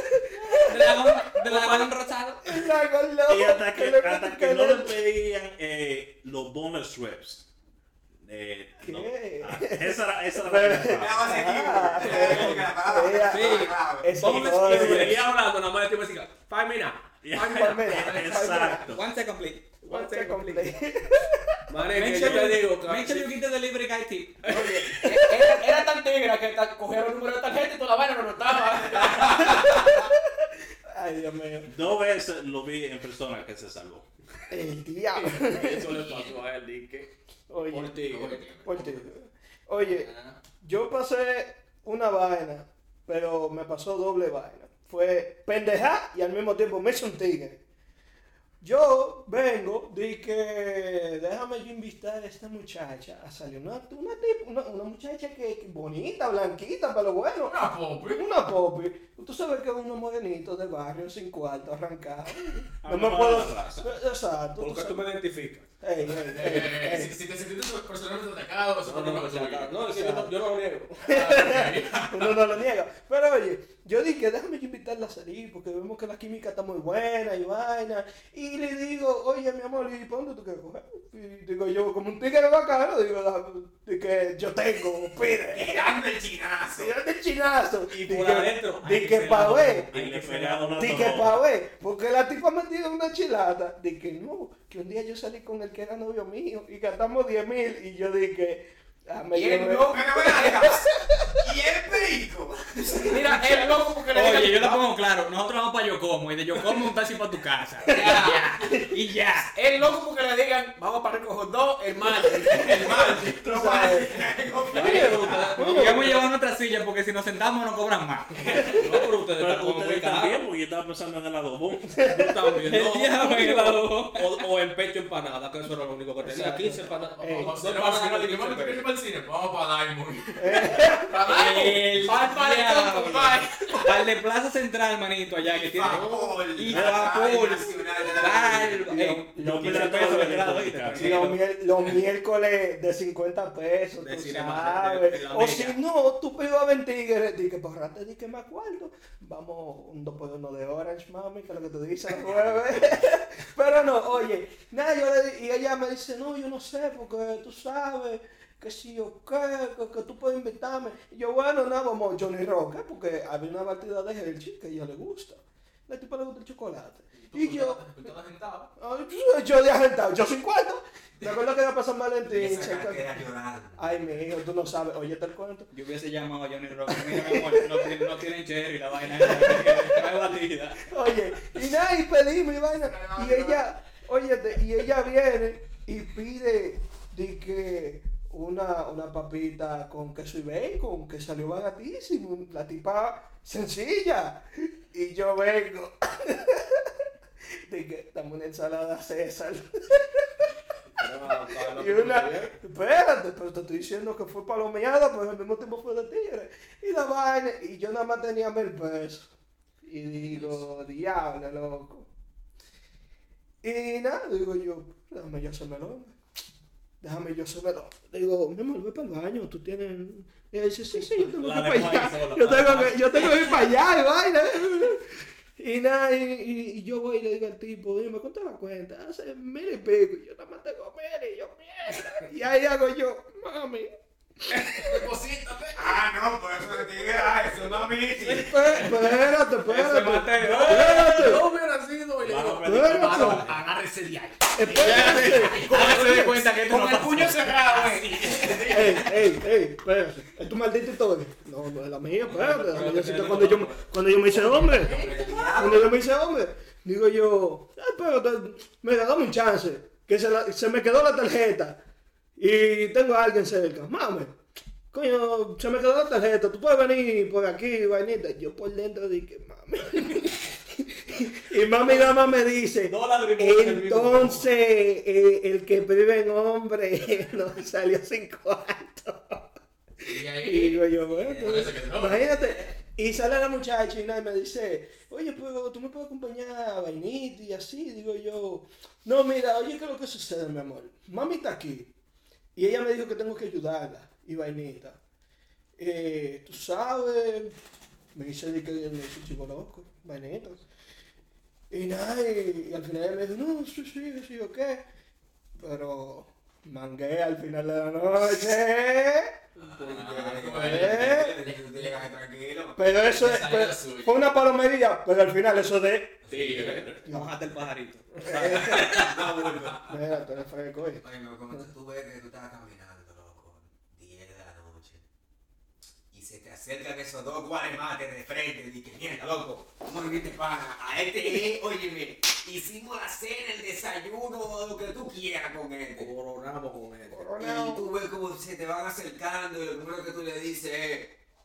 Dragón, dragón rosado. Dragon Lord, Y hasta que, le hasta metí que no le cadena. pedían eh, los bonus reps Eh, ¿Qué? no. Ah, esa era, esa era Pero- la Ah, primera. era- Sí. ah, Vamos a decir sí. que seguía hablando, nada más decimos así, five minutes. Five Five minutes. minutes. Exacto. One second, please. One second, please. Mané, que Make yo sure te you- digo, make sure you cabrón, get the delivery guy tip. Era, era tan negra que ta- cogieron el número de tarjeta y toda la vaina lo notaba. Ay, Dios mío. Dos veces lo vi en persona que se salvó. El diablo. Eso le pasó a él, dije. Oye. Por tigre. Por ti. Oye, yo pasé una vaina, pero me pasó doble vaina. Fue pendeja y al mismo tiempo me hizo un tigre. Yo vengo, di que déjame yo invitar a esta muchacha a salir. Una, una, tip- una, una muchacha que, que bonita, blanquita, pero bueno. Una popi. Una popi. Tú sabes que es uno morenito de barrio, sin cuarto, arrancado. No me Hablamos puedo. de la raza. Exacto. ¿Por qué tú me identificas? Ey, ey, ey, Eh, ey. si, si te sentiste personalmente atacado, eso No, no, no, no, no, es que yo no- yo no lo niego. Uno no lo niega. Pero oye, yo dije, déjame yo invitarla a salir porque vemos que la química está muy buena y vaina. Y le digo, oye, mi amor, ¿y para dónde tú quieres coger? Y digo, yo como un tigre bacano, digo, "Dame, de que yo tengo, pide. Tirando el chinazo. Tirando el chinazo. Y Di por que- adentro, di hay que que pelarlo. pa' ver. Y le pegado los Di que dos. pa' ver. Porque la tipa me tiró una chilata. De que no, que un día yo salí con el que era novio mío y gastamos 10 mil. Y yo dije, ah, me Y él llevé- no, pero ven acá. Y el perico. Mira, es loco porque le Oye, yo digan- lo pongo claro, nosotros vamos para Yocomo y de Yocomo un taxi para tu casa. Y ya, y ya. Es loco porque le digan, vamos para recoger dos, hermano. O sea, Oye, Vamos a llevar nuestra silla porque si nos sentamos no cobran más. pero ustedes Pero están como muy ustedes cagados. también, porque yo estaba pensando en el adobo. Tú también, El no. diablo. O, o en pecho empanada, que eso era lo único que tenía. Exacto. 15 empanadas. Eh, Ey. Dos Pero empanadas vamos a de ir quince pesos. para el cine. Vamos para Diamond. El Pal, pal, diablo. tonto, pal. Al de Plaza Central, manito, allá que tiene. Fajol. Y Fajol. Barba. Ey, Yo 15 pensé pesos todo el el grado, grado, ¿viste? ¿viste? Sí, Los, miel- los miércoles de 50 pesos, De tú cinema, de- sabes. de la o milla. si no, tú pibas 20 tigres, di que borrate, di que me acuerdo. Vamos, un dos por uno de Orange, mami, que es lo que tú dices, jueves. Pero no, oye, nada, yo le di- y ella me dice, no, yo no sé, porque tú sabes que si yo qué, que, que tú puedes invitarme. Y yo, bueno, nada, vamos, Johnny Roca, porque había una partida de Hershey que a ella le gusta. La tipa le gusta el chocolate. Y yo, Ay, pues, yo- Yo de agentado, yo 50. ¿Te acuerdas que iba a pasar Valentín? Esa Checa- cartera llorando. Ay, mi hijo, tú no sabes. Oye, te cuento. Yo hubiese llamado a Johnny Rock. Mira, mi amor, no, tienen- no tienen cherry la vaina. No hay batida. Oye, y nada, y pedimos y vaina. Y ella, oye, te- y ella viene y pide de que una, una papita con queso y bacon, que salió baratísimo. La tipa sencilla. Y yo vengo. De que dame una ensalada César. Y una, espérate, pero te estoy diciendo que fue palomeada, pero al mismo tiempo fue de tigre. Y la vaina, y yo nada más tenía mil pesos. Y digo, diablo, loco. Y nada, digo yo, déjame yo hacerme el hombre. Déjame yo hacerme el hombre. Digo, mi amor, ve para el baño, tú tienes. Y ella dice, sí, sí, yo tengo La que ir dejó para ahí allá. sola. Yo tengo que, yo tengo que ir para allá, y vaina. Y nada, y, y- y yo voy y le digo al tipo, dime, ¿cuánto es la cuenta? Hace mil y pico. Y yo nada más tengo mil, y yo, mierda. Y ahí hago yo, mami. Ah, no, por eso te dije, ah, eso es mami. Espérate, espérate. Ese ¡eh! Mateo. Espérate. No hubiera sido. Y le digo, Espérate. "Hermano, agárrese de ahí. Espérate. se di cuenta que esto no Con el pasa. puño cerrado, eh. Ey, ey, ey, espérate. ¿Es tu maldita historia? No, no es la mía, espérate. déjame yo decirte cuando, yo, me- cuando yo me hice hombre. Cuando yo me hice hombre. Digo yo, ah, espérate, me dame un chance. Que se, la- se me quedó la tarjeta. Y tengo a alguien cerca. Mame. Coño, se me quedó la tarjeta. Tú puedes venir por aquí, vainita. Yo por dentro dije, mami. y mami nada más me dice. Dólar y mucho en el mismo. Entonces, eh, el que vive en hombre nos salió sin cuarto. Y Y ahí. digo yo, bueno, Parece que no. imagínate. Y sale la muchacha y nada, y me dice, oye, pero tú me puedes acompañar a vainita y así. Digo yo, no, mira, oye, ¿qué es lo que sucede, mi amor? Mami está aquí. Y ella me dijo que tengo que ayudarla y vainita. Eh, tú sabes, me dice de que me dice chico loco, vainita. Y nada, y, y al final ella me dijo, no, sí, sí, sí, ok. Pero Mangué al final de la noche. Porque- Eh, Pero eso es, pero- fue una palomería, pero al final eso de. Mojate el pajarito. Mira, tú eres fresco, oye. Bueno, cuando tú ves que tú estabas caminando, loco, 10 de la noche, y se te acercan esos dos guaremates de frente, y que mierda, loco, ¿cómo que te paga? A este es, óyeme, hicimos la cena, el desayuno, lo que tú quieras con este. Coronamos con este. Y tú ves cómo se te van acercando, y lo primero que tú le dices es,